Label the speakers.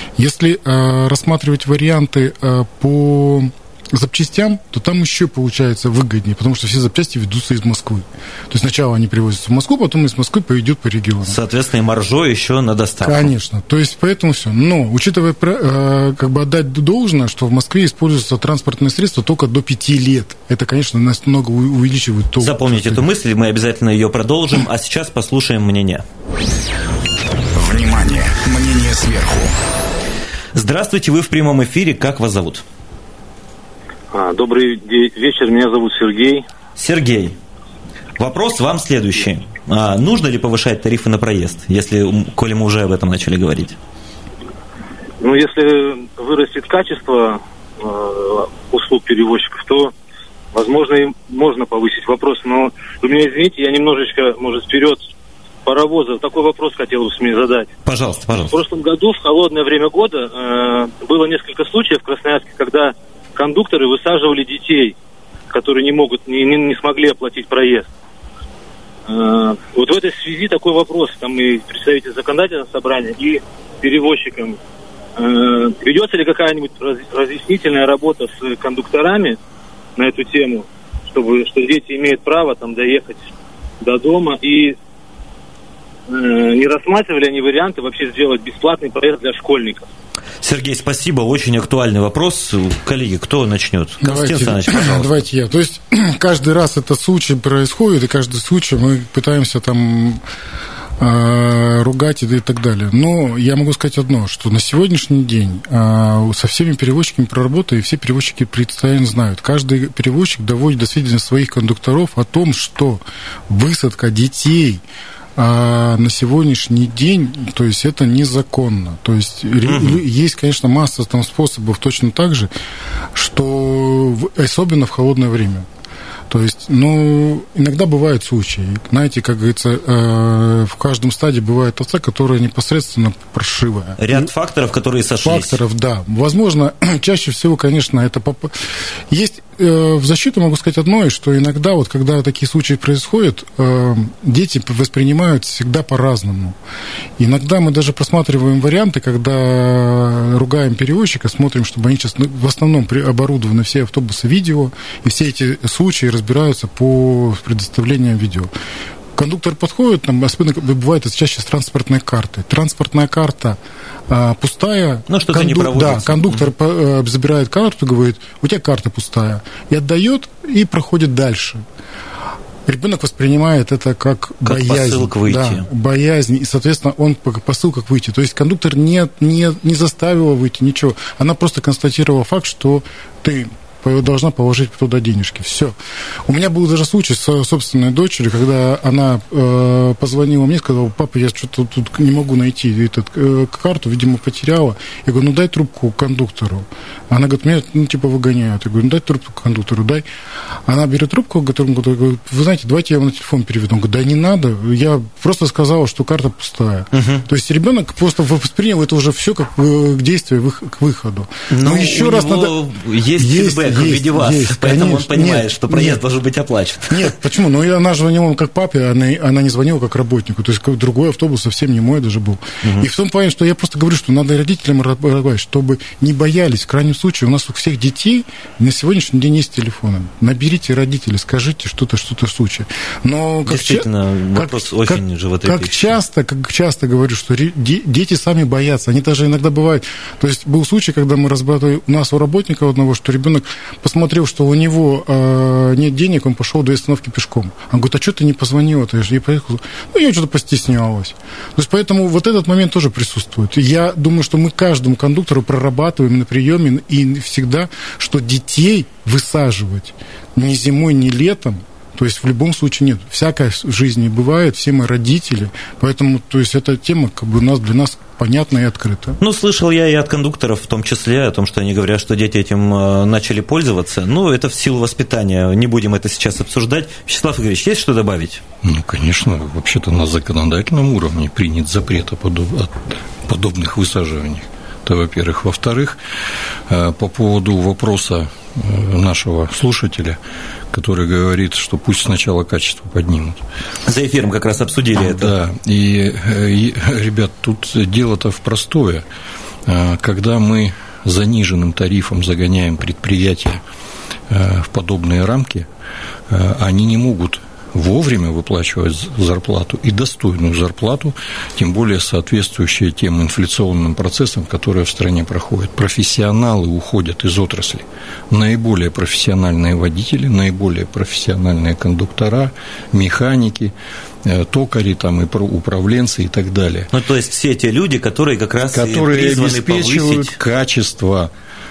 Speaker 1: Если э, рассматривать варианты э, по запчастям, то там еще получается выгоднее, потому что все запчасти ведутся из Москвы. То есть сначала они привозятся в Москву, потом из Москвы поведет по региону.
Speaker 2: Соответственно, и маржо еще на доставку.
Speaker 1: Конечно. То есть поэтому все. Но учитывая, э, как бы отдать должное, что в Москве используются транспортные средства только до 5 лет. Это, конечно, намного увеличивает
Speaker 2: то. Запомните эту мысль, мы обязательно ее продолжим. А сейчас послушаем мнение.
Speaker 3: Сверху.
Speaker 2: Здравствуйте, вы в прямом эфире. Как вас зовут?
Speaker 4: А, добрый вечер, меня зовут Сергей.
Speaker 2: Сергей, вопрос вам следующий. А, нужно ли повышать тарифы на проезд, если, коли мы уже об этом начали говорить?
Speaker 4: Ну, если вырастет качество э, услуг перевозчиков, то, возможно, и можно повысить вопрос. Но вы меня извините, я немножечко, может, вперед паровозов. Такой вопрос хотел бы мне задать.
Speaker 2: Пожалуйста, пожалуйста.
Speaker 4: В прошлом году, в холодное время года, э, было несколько случаев в Красноярске, когда кондукторы высаживали детей, которые не могут, не, не, не смогли оплатить проезд. Э, вот в этой связи такой вопрос, там и представитель законодательного собрания, и перевозчикам. Э, ведется ли какая-нибудь разъяснительная работа с кондукторами на эту тему, чтобы, что дети имеют право там доехать до дома и не рассматривали они варианты вообще сделать бесплатный проезд для школьников.
Speaker 2: Сергей, спасибо. Очень актуальный вопрос. Коллеги, кто начнет?
Speaker 1: Давайте, давайте я. То есть каждый раз этот случай происходит, и каждый случай мы пытаемся там э, ругать и, и так далее. Но я могу сказать одно, что на сегодняшний день э, со всеми перевозчиками проработаю, и все перевозчики представленно знают. Каждый перевозчик доводит до сведения своих кондукторов о том, что высадка детей а на сегодняшний день, то есть это незаконно. То есть угу. есть, конечно, масса там способов точно так же, что особенно в холодное время. То есть, ну, иногда бывают случаи. Знаете, как говорится, э, в каждом стадии бывает овца, которая непосредственно паршивая.
Speaker 2: Ряд И факторов, которые сошлись.
Speaker 1: Факторов, да. Возможно, чаще всего, конечно, это... Поп... Есть в защиту могу сказать одно, что иногда, вот когда такие случаи происходят, э, дети воспринимают всегда по-разному. Иногда мы даже просматриваем варианты, когда ругаем перевозчика, смотрим, чтобы они сейчас ну, в основном оборудованы все автобусы видео, и все эти случаи разбираются по предоставлению видео. Кондуктор подходит, там, особенно бывает это чаще с транспортной картой. Транспортная карта а, пустая.
Speaker 2: Ну, что-то конду... не проводится.
Speaker 1: Да, кондуктор mm-hmm. забирает карту, говорит, у тебя карта пустая. И отдает, и проходит дальше. Ребенок воспринимает это как, как боязнь. Посыл
Speaker 2: выйти.
Speaker 1: Да, боязнь. И, соответственно, он посыл как выйти. То есть кондуктор не, не, не заставил выйти, ничего. Она просто констатировала факт, что ты должна положить туда денежки. Все. У меня был даже случай с собственной дочерью, когда она э, позвонила мне, сказала, папа, я что-то тут не могу найти этот, э, карту, видимо, потеряла. Я говорю, ну дай трубку кондуктору. Она говорит, меня, ну, типа, выгоняют. Я говорю, ну дай трубку кондуктору, дай. Она берет трубку, которому говорит, вы знаете, давайте я вам на телефон переведу. Он говорит, да не надо, я просто сказала, что карта пустая. Угу. То есть ребенок просто воспринял это уже все как э, действие к выходу.
Speaker 2: Но, Но еще раз надо... Есть, есть фидбэк есть, в виде вас, есть, поэтому конечно. он понимает, нет, что проезд нет, должен быть оплачен.
Speaker 1: Нет, почему? Ну, она звонила как папе, она, она не звонила как работнику. То есть другой автобус совсем не мой даже был. Угу. И в том плане, что я просто говорю, что надо родителям работать, чтобы не боялись. В крайнем случае, у нас у всех детей на сегодняшний день есть телефоны. Наберите родителей, скажите что-то, что-то в случае. Но
Speaker 2: как Действительно, ча- вопрос как, очень
Speaker 1: как,
Speaker 2: животрепещущий.
Speaker 1: Как часто, как часто говорю, что дети сами боятся. Они даже иногда бывают... То есть был случай, когда мы разбирали у нас у работника одного, что ребенок посмотрел, что у него э, нет денег, он пошел до остановки пешком. Он говорит, а что ты не позвонил? Ты же не поехал. Ну, я что-то постеснялась. То есть, поэтому вот этот момент тоже присутствует. Я думаю, что мы каждому кондуктору прорабатываем на приеме и всегда, что детей высаживать ни зимой, ни летом то есть в любом случае нет. Всякое в жизни бывает, все мы родители, поэтому то есть эта тема как бы у нас для нас понятна и открыта.
Speaker 2: Ну, слышал я и от кондукторов в том числе о том, что они говорят, что дети этим э, начали пользоваться. Ну, это в силу воспитания. Не будем это сейчас обсуждать. Вячеслав Игоревич, есть что добавить?
Speaker 5: Ну, конечно, вообще-то на законодательном уровне принят запрет о подобных высаживаниях. Это, во-первых. Во-вторых, э, по поводу вопроса э, нашего слушателя, который говорит, что пусть сначала качество поднимут.
Speaker 2: За эфиром как раз обсудили это.
Speaker 5: Да, и, и ребят, тут дело-то в простое. Когда мы заниженным тарифом загоняем предприятия в подобные рамки, они не могут вовремя выплачивать зарплату и достойную зарплату, тем более соответствующие тем инфляционным процессам, которые в стране проходят. Профессионалы уходят из отрасли. Наиболее профессиональные водители, наиболее профессиональные кондуктора, механики, э, токари, там, и управленцы и так далее.
Speaker 2: Ну, то есть все те люди, которые как раз
Speaker 5: которые обеспечивают повысить... качество